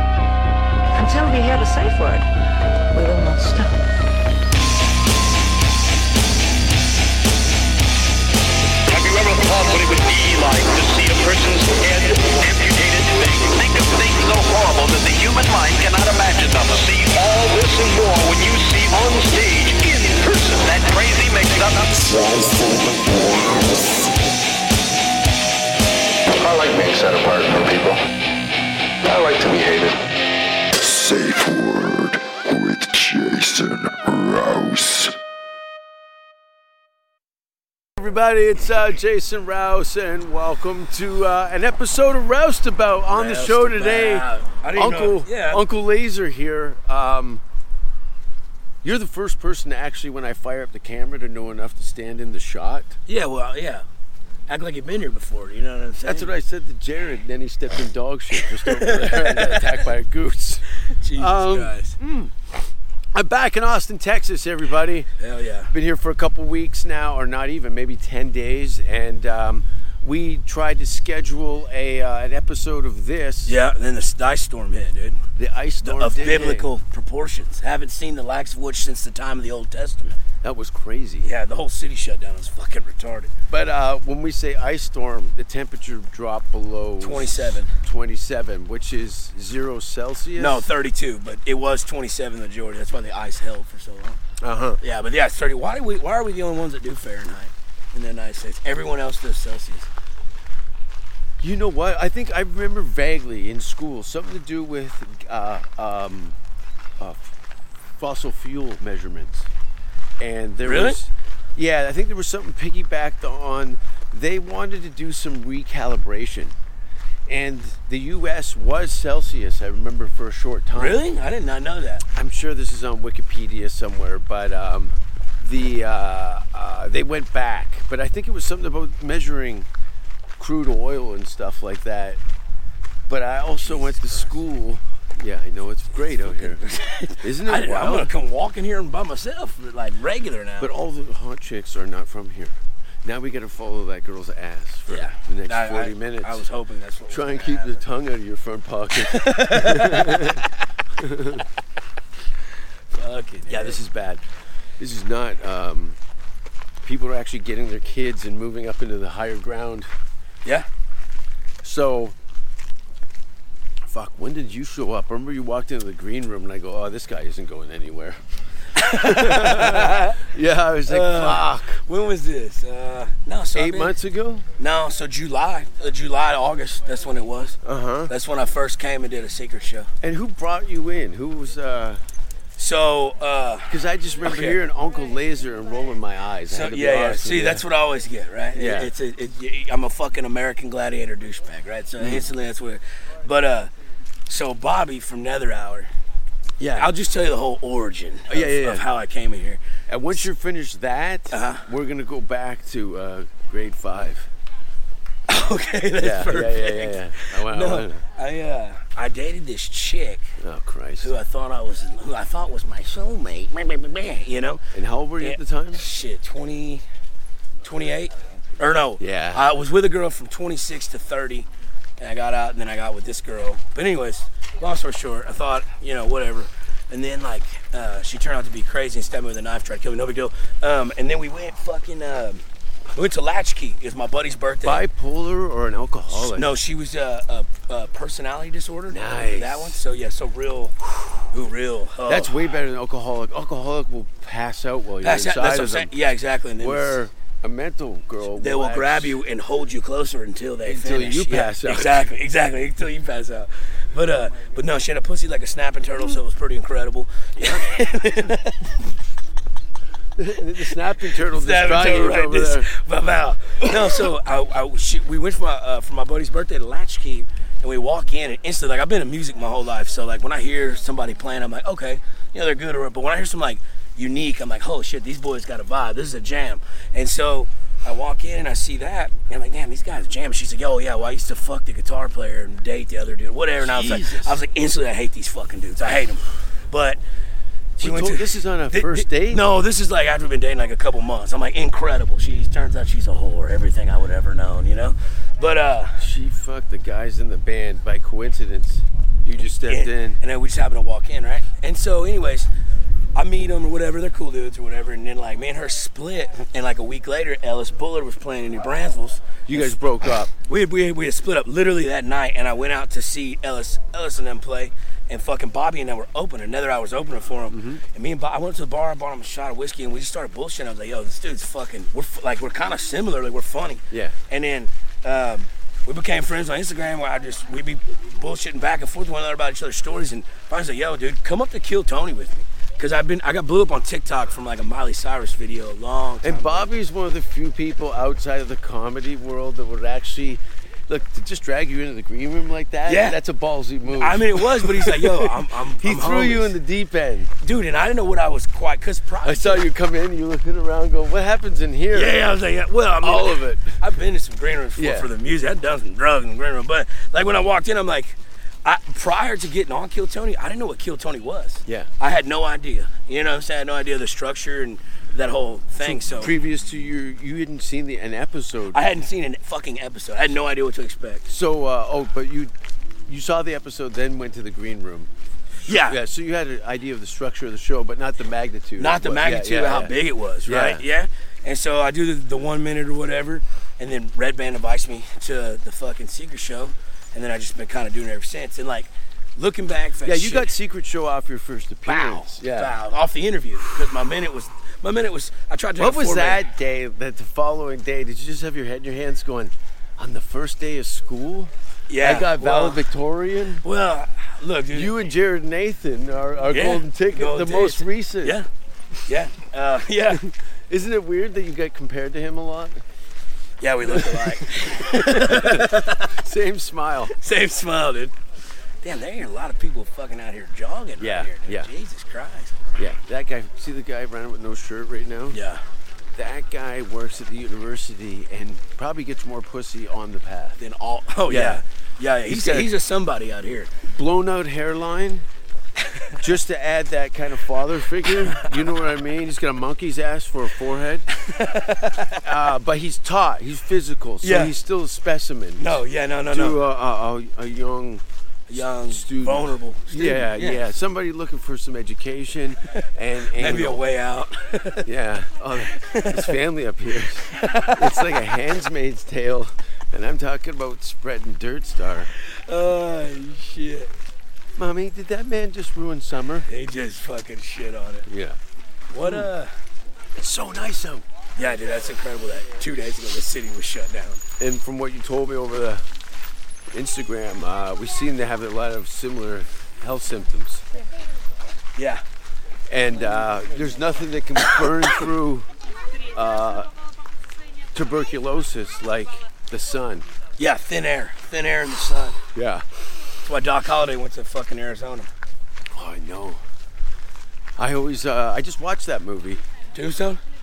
Until we hear the safe word, we will not stop. Have you ever thought what it would be like to see a person's head amputated? Think of things so horrible that the human mind cannot imagine them. See all this and more when you see on stage, in person, that crazy mix-up. I like being set apart from people. I like to be hated. Safe Word with Jason Rouse. Everybody, it's uh, Jason Rouse, and welcome to uh, an episode of Roustabout on the show today. Uncle Uncle Laser here. Um, you're the first person to actually, when I fire up the camera, to know enough to stand in the shot. Yeah, well, yeah. Act like you've been here before. You know what I'm saying? That's what I said to Jared. And then he stepped in dog shit just over there and got attacked by a goose. Jesus um, Christ. I'm back in Austin, Texas. Everybody, Hell yeah. been here for a couple weeks now, or not even, maybe 10 days, and um, we tried to schedule a uh, an episode of this. Yeah. And then the s- ice storm hit, dude. The ice The, storm of did hit. biblical proportions. Haven't seen the likes of which since the time of the Old Testament. That was crazy. Yeah, the whole city shut down. It was fucking retarded. But uh, when we say ice storm, the temperature dropped below 27. 27, which is zero Celsius. No, 32, but it was 27 the majority. That's why the ice held for so long. uh huh. Yeah, but yeah, it's 30. Why do we? Why are we the only ones that do Fahrenheit in the United States? Everyone else does Celsius. You know what? I think I remember vaguely in school something to do with uh, um, uh, fossil fuel measurements, and there Really? was yeah, I think there was something piggybacked on. They wanted to do some recalibration, and the U.S. was Celsius. I remember for a short time. Really? I did not know that. I'm sure this is on Wikipedia somewhere, but um, the uh, uh, they went back, but I think it was something about measuring crude oil and stuff like that. But I also went to school. Yeah, I know it's great out here, isn't I it? didn't- I'm wild? gonna come walking here by myself, like regular now. But all the hot chicks are not from here. Now we got to follow that girl's ass for yeah, the next I- 40 I- minutes. I was hoping that's what. was Try and gonna keep the happen. tongue out of your front pocket. Fucking Yeah, this is bad. This is not. Um, people are actually getting their kids and moving up into the higher ground. yeah. So, fuck. When did you show up? I remember you walked into the green room and I go, "Oh, this guy isn't going anywhere." yeah, I was like, Uh, "Fuck." When was this? Uh, no, so I've Eight been- months ago. No, so July, uh, July, to August. That's when it was. Uh huh. That's when I first came and did a secret show. And who brought you in? Who was? uh So, uh, Because I just remember Okay. hearing Uncle Laser and rolling my eyes. I so had to be yeah, yeah. honest with See, ya. that's what I always get, right? It- Yeah. it's a, it, y- I'm a fucking American gladiator douchebag, right? So Mm-hmm. instantly that's what. It, but uh, so Bobby from Nether Hour. Yeah. Oh, I'll just tell you the whole origin of, Yeah, yeah, yeah. of how I came in here. And once you're finished that, Uh-huh. we're gonna go back to uh, grade five. Okay, that's perfect. yeah, yeah, yeah, yeah. I wanna- I No, wanna- I uh, I dated this chick Oh Christ! who I thought I was, who I thought was my soulmate. meh, meh, meh, meh, You know, And how old were you Yeah. at the time? shit, 20, 28, or no? Yeah. I was with a girl from twenty six to thirty, and I got out, and then I got with this girl. But anyways, long story short, I thought, you know, whatever. And then like, uh, she turned out to be crazy and stabbed me with a knife, tried to kill me. No big deal. Um, and then we went fucking, um, we went to Latchkey. It was my buddy's birthday. Bipolar or an alcoholic? No, she was uh, a, a, a personality disorder. Nice. That one. So yeah, so real, ooh, real. Oh. that's way better than alcoholic. Alcoholic will pass out while you're That's, that's inside what I'm of them. saying. Yeah, exactly. And then Where a mental girl they will act- grab you and hold you closer until they Until finish. you Yeah, pass out. Exactly, exactly. Until you pass out. But uh, but no, she had a pussy like a snapping turtle, so it was pretty incredible. the snapping turtle Snapping destroyed turtle you right over this- there. Bow, bow. No, so I, I she, we went for my uh, for my buddy's birthday to Latchkey, and we walk in and instantly like I've been in music my whole life, so like when I hear somebody playing, I'm like okay, you know they're good or but when I hear some like unique, I'm like oh shit, these boys got a vibe. This is a jam, and so. I walk in and I see that, and I'm like, damn, these guys jam. She's like, oh yeah, well I used to fuck the guitar player and date the other dude, whatever. And I was like, Jesus. I was like, instantly, I hate these fucking dudes. I hate them. But She We told- this is on a Thi- first thi- date? No, this is like after we've been dating like a couple months. I'm like incredible. She turns out she's a whore. Everything I would ever known, you know. But uh, She fucked the guys in the band by coincidence. You just stepped in. And then we just happened to walk in, right? And so, anyways, I meet them or whatever. They're cool dudes or whatever. And then, like, me and her split. And like a week later, Ellis Bullard was playing in New Braunfels. You guys broke up. We had, we had, we had split up literally that night, and I went out to see Ellis Ellis and them play, and fucking Bobby and them were open. Another I was opening for them, Mm-hmm. and me and Bob, I went to the bar, I bought him a shot of whiskey, and we just started bullshitting. I was like, "Yo, this dude's fucking. We're f- like we're kind of similar, like we're funny." Yeah. And then um, we became friends on Instagram, where I just we'd be bullshitting back and forth with one another about each other's stories, and finally said, "Yo, dude, come up to Kill Tony with me." Cause I've been I got blew up on TikTok from like a Miley Cyrus video a long time. And ago. Bobby's one of the few people outside of the comedy world that would actually look to just drag you into the green room like that. Yeah. that's a ballsy move. I mean it was, but he's like, yo, I'm, I'm he I'm threw you homies." in the deep end. dude, and I didn't know what I was quite because probably I saw you come in. You looking around, going, "What happens in here?" Yeah, I was like, yeah, well, I mean, All of it. I've been to some green rooms for, Yeah. for the music. I've done some drugs in the green room, but like when I walked in, I'm like, I, prior to getting on Kill Tony, I didn't know what Kill Tony was. Yeah. I had no idea. You know, what I'm saying I had no idea of the structure and that whole thing. So, Previous to you, you hadn't seen the, an episode. I hadn't seen a fucking episode. I had no idea what to expect. so, uh, oh, but you, you saw the episode, then went to the green room. Yeah. Yeah, so you had an idea of the structure of the show, but not the magnitude. Not the What- yeah, magnitude yeah, of how yeah. big it was, right? Yeah. And so I do the, the one minute or whatever, and then Red Band invites me to the fucking secret show, and then I just been kind of doing it ever since. And like looking back, it's like, Yeah, you shit, got Secret Show off your first bow, appearance. yeah. bow, off the interview because my minute was my minute was I tried to. What was that day? That the following day, did you just have your head in your hands, going, "On the first day of school, Yeah, I got well- valedictorian." Well, look, dude. You and Jared Nathan are our Yeah, golden ticket, golden the most ticket. recent. yeah, yeah, uh, yeah, Isn't it weird that you get compared to him a lot? yeah. We look alike. Same smile. Same smile, dude. Damn, there ain't a lot of people fucking out here jogging. Yeah, right here, dude. yeah. Jesus Christ. Yeah, that guy. See the guy running with no shirt right now. Yeah. That guy works at the university and probably gets more pussy on the path. Then all. Oh yeah. Yeah, yeah. He's He's, got a- a, he's a somebody out here. blown out hairline just to add that kind of father figure. You know what I mean? He's got a monkey's ass for a forehead. Uh, but he's taut, he's physical, so Yeah. he's still a specimen. No, yeah, no, no, to no. a, a, a, a young, Young, uh, student. vulnerable. Student. yeah, yeah, somebody looking for some education and Maybe a anal. way out. Yeah, oh, his family appears. It's like a handsmaid's tale, and I'm talking about spreading dirt star. oh shit. Mommy, did that man just ruin summer? They just fucking shit on it. Yeah. What uh It's so Oh, nice out. Yeah, dude, that's incredible that two days ago the city was shut down. and from what you told me over the Instagram, uh, we seem to have a lot of similar health symptoms. Yeah. And uh, there's nothing that can burn through uh, tuberculosis like the sun. Yeah, thin air. Thin air in the sun. Yeah. That's why Doc Holliday went to fucking Arizona. Oh, I know. I always, uh, I just watched that movie. Tombstone?